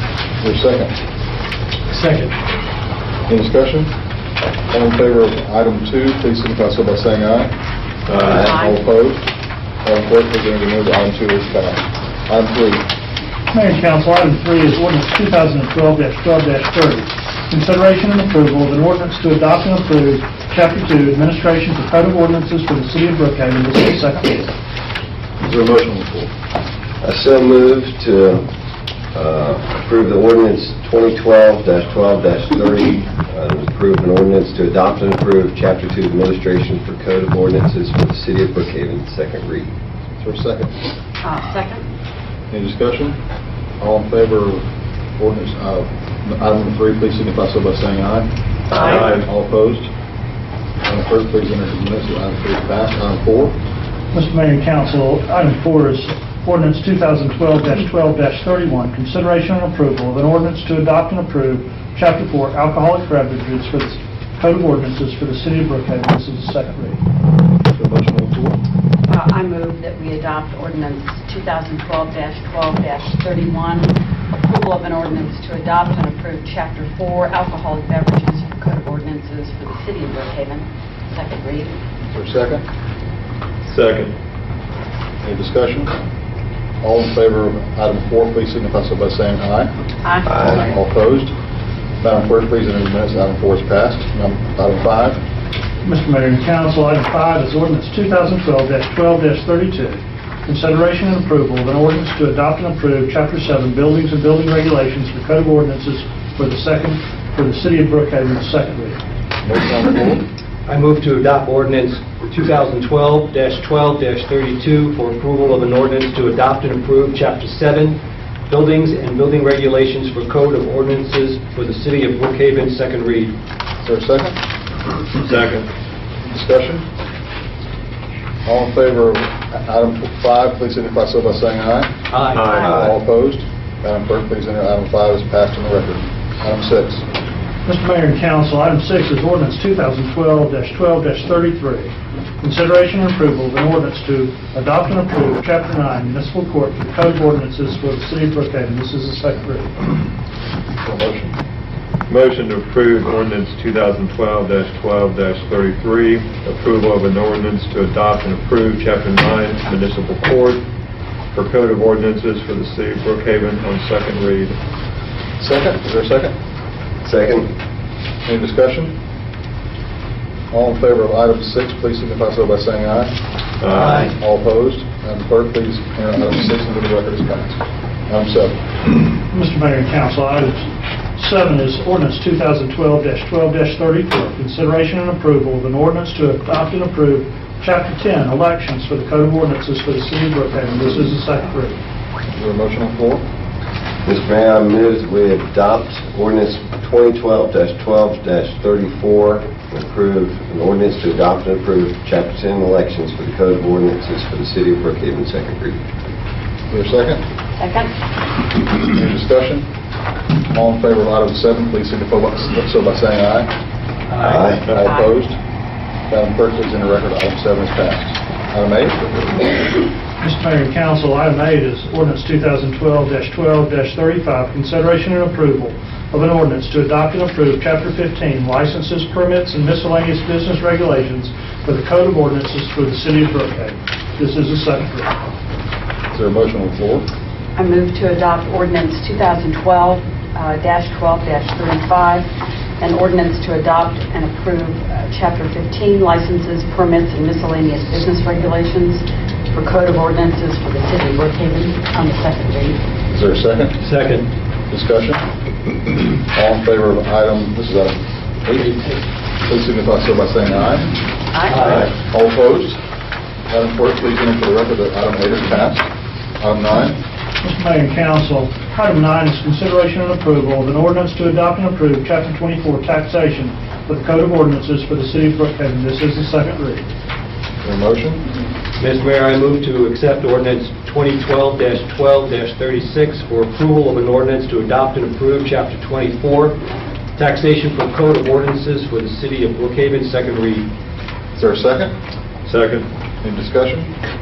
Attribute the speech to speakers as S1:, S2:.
S1: Your second.
S2: Second.
S1: Any discussion? All in favor of item two, please signify so by saying aye.
S3: Uh,
S1: All opposed? Madam Clerk, please enter the that item two is passed. Item three,
S2: Mayor and Council, item three is ordinance 2012-12-30. Consideration and approval of an ordinance to adopt and approve Chapter 2 Administration for Code of Ordinances for the City of Brookhaven, this is second reading.
S3: Is there a motion on the floor?
S4: I so move to uh, approve the ordinance 2012-12-30, uh, approve an ordinance to adopt and approve Chapter 2 Administration for Code of Ordinances for the City of Brookhaven, second read.
S1: is there a second?
S5: Uh, Second.
S1: Any discussion? All in favor of ordinance, uh, item number three, please signify so by saying aye.
S3: Aye.
S1: All opposed? Madam Clerk, please enter the minutes of item three is passed. Item four,
S2: Mr. Mayor and Council, item four is ordinance 2012-12-31, consideration and approval of an ordinance to adopt and approve Chapter 4 Alcoholic Beverages for the Code of Ordinances for the City of Brookhaven, this is the second reading.
S1: is there a motion on the floor?
S5: Uh, I move that we adopt ordinance 2012-12-31, approval of an ordinance to adopt and approve Chapter 4 alcoholic beverages for code of ordinances for the city of Brookhaven, second read.
S1: Is there a second?
S3: Second.
S1: Any discussion? All in favor of item four, please signify so by saying aye.
S5: Aye.
S1: All opposed? Madam Clerk, please enter the minutes. Item four is passed. Num- Item five,
S2: Mr. Mayor and Council, item five is ordinance 2012-12-32, consideration and approval of an ordinance to adopt and approve Chapter 7 Buildings and Building Regulations for Code of Ordinances for the second, for the City of Brookhaven, the second reading.
S1: motion on the floor.
S6: I move to adopt ordinance 2012-12-32 for approval of an ordinance to adopt and approve Chapter 7, Buildings and Building Regulations for Code of Ordinances for the City of Brookhaven, second read.
S1: Is there a second?
S3: Second.
S1: Discussion? All in favor of i- item five, please signify so by saying aye.
S3: Aye.
S1: All opposed? Madam Clerk, please enter item five is passed on the record. Item six,
S2: Mr. Mayor and Council, item six is ordinance 2012-12-33, consideration and approval of an ordinance to adopt and approve Chapter 9 Municipal Court for Code of Ordinances for the City of Brookhaven. This is the second reading.
S1: for motion.
S3: Motion to approve ordinance 2012-12-33, approval of an ordinance to adopt and approve Chapter 9 Municipal Court for Code of Ordinances for the City of Brookhaven on second read.
S1: Second, is there a second?
S4: Second.
S1: Any discussion? All in favor of item six, please signify so by saying aye.
S3: Aye.
S1: All opposed? Madam Clerk, please enter item six into the record as passed. Item seven,
S2: Mr. Mayor and Council, item seven is ordinance 2012-12-34, consideration and approval of an ordinance to adopt and approve Chapter 10, elections for the Code of Ordinances for the City of Brookhaven. This is the second reading.
S1: is there a motion on the floor?
S4: Mr. Mayor, I move that we adopt ordinance 2012-12-34, and approve an ordinance to adopt and approve Chapter 10 Elections for the Code of Ordinances for the City of Brookhaven, second read.
S1: Is there a second?
S5: Second.
S1: Any discussion? All in favor of item seven, please signify by- so by saying aye.
S4: Aye.
S1: All opposed? Madam Clerk, please enter record item seven is passed. Item eight,
S2: Mr. Mayor and Council, item eight is ordinance 2012-12-35, consideration and approval of an ordinance to adopt and approve Chapter 15, licenses, permits, and miscellaneous business regulations for the Code of Ordinances for the City of Brookhaven. This is the second reading.
S1: is there a motion on the floor?
S5: I move to adopt ordinance uh, 2012-12-35, an ordinance to adopt and approve uh, Chapter 15 licenses, permits, and miscellaneous business regulations for Code of Ordinances for the City of Brookhaven on the second read.
S1: Is there a second?
S6: Second.
S1: Discussion? All in favor of item, this is item eight, please signify so by saying aye.
S5: Aye.
S1: All opposed? Madam Clerk, please enter for the record that item eight is passed. Item nine,
S2: Mr. Mayor and Council, item nine is consideration and approval of an ordinance to adopt and approve Chapter 24 taxation for the Code of Ordinances for the City of Brookhaven. This is the second reading.
S1: your motion,
S6: Mr. Mayor, I move to accept ordinance 2012-12-36 for approval of an ordinance to adopt and approve Chapter 24, Taxation for Code of Ordinances for the City of Brookhaven, second read.
S1: is there a second?
S3: Second.
S1: Any discussion?